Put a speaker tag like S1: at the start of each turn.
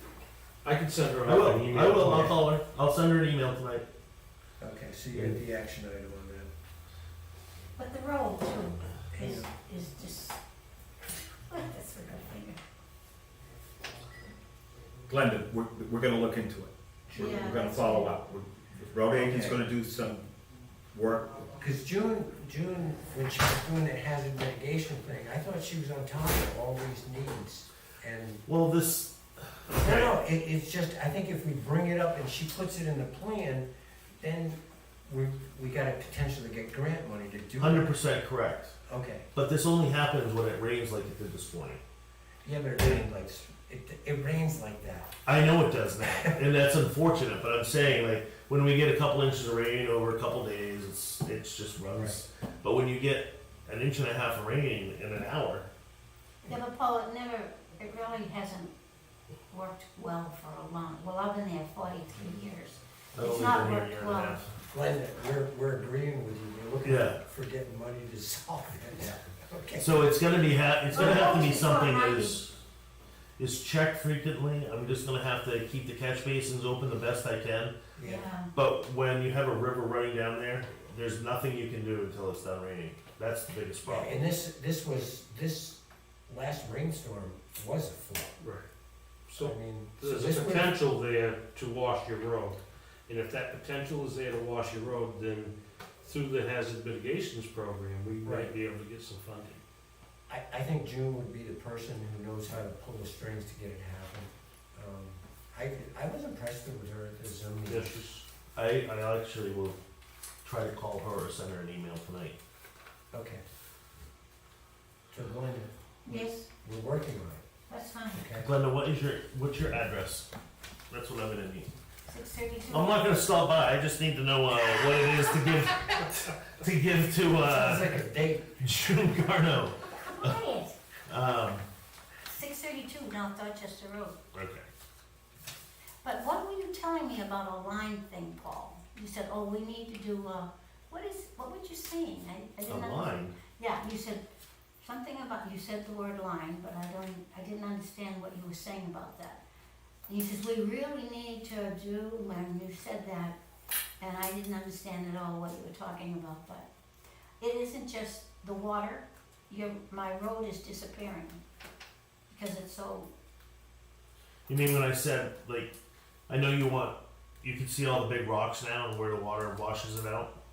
S1: I could send her
S2: I
S1: out an
S2: will.
S1: email.
S2: I will. I'll
S1: tomorrow.
S2: call her. I'll send her an email tonight.
S3: Okay, so you got the action item on that.
S4: But the roll too
S3: Hang
S4: is,
S3: on.
S4: is just, that's a good finger.
S5: Glenda, we're, we're gonna look into it. We're,
S4: Yeah,
S5: we're gonna
S4: that's
S5: follow
S4: right.
S5: up. We're- Road agent's
S3: Okay.
S5: gonna do some work.
S3: Cause June, June, when she was doing that hazard mitigation thing, I thought she was on top of all these needs. And,
S2: Well, this.
S3: no, no, it, it's just, I think if we bring it up and she puts it in the plan, then we, we gotta potentially get grant money to do
S2: Hundred
S3: it.
S2: percent correct.
S3: Okay,
S2: But this only happens when it rains like it did this morning.
S3: yeah, but it rained like, s- it, it rains like that.
S2: I know it does now, and that's unfortunate. But I'm saying, like, when we get a couple inches of rain over a couple days, it's it's just runs. But when you get an inch and a half of rain in an hour,
S4: Yeah, but Paul, it never, it really hasn't worked well for a long, well, I've been there forty-three years.
S2: that
S4: It's
S2: only
S4: not
S2: been a
S4: worked
S2: year and a
S4: well.
S2: half.
S3: Glenda, we're, we're agreeing with you, we're
S2: Yeah.
S3: looking for getting money to solve it. Okay.
S2: So it's gonna be ha- it's gonna
S4: Well,
S2: have to be
S4: it's not
S2: something that
S4: hiding.
S2: is is checked frequently. I'm just gonna have to keep the catch basins open the best I can.
S3: Yeah,
S2: But when you have a river running down there, there's nothing you can do until it's done raining. That's the biggest
S3: Yeah,
S2: problem.
S3: and this, this was, this last rainstorm was a flood.
S1: Right.
S3: I
S1: So
S3: mean, so
S1: there's
S3: this
S1: a
S3: was-
S1: potential there to wash your road. And if that potential is there to wash your road, then through the hazard mitigations program, we might
S3: Right.
S1: be able to get some funding.
S3: I, I think June would be the person who knows how to pull the strings to get it happen. Um, I, I was impressed with her at the Zoom meeting.
S1: This is,
S2: I, I actually will try to call her or send her an email tonight.
S3: Okay. So Glenda,
S4: Yes,
S3: we're working on
S4: that's fine,
S3: it, okay?
S2: Glenda, what is your what's your address? That's what I'm gonna need.
S4: six thirty-two.
S2: I'm not gonna stop by. I just need to know uh, what it is to give to give to
S3: Sounds
S2: uh,
S3: like a date.
S2: June Garno.
S4: Quiet,
S2: Um,
S4: six thirty-two North Dorchester Road.
S2: okay.
S4: But what were you telling me about a line thing, Paul? You said, oh, we need to do, uh, what is, what were you saying? I, I
S2: A
S4: didn't understand.
S2: line.
S4: Yeah, you said something about, you said the word line, but I don't, I didn't understand what you were saying about that. And he says, we really need to do, when you said that, and I didn't understand at all what you were talking about, but it isn't just the water, your, my road is disappearing because it's so,
S2: You mean when I said like, I know you want you can see all the big rocks now and where the water washes it out.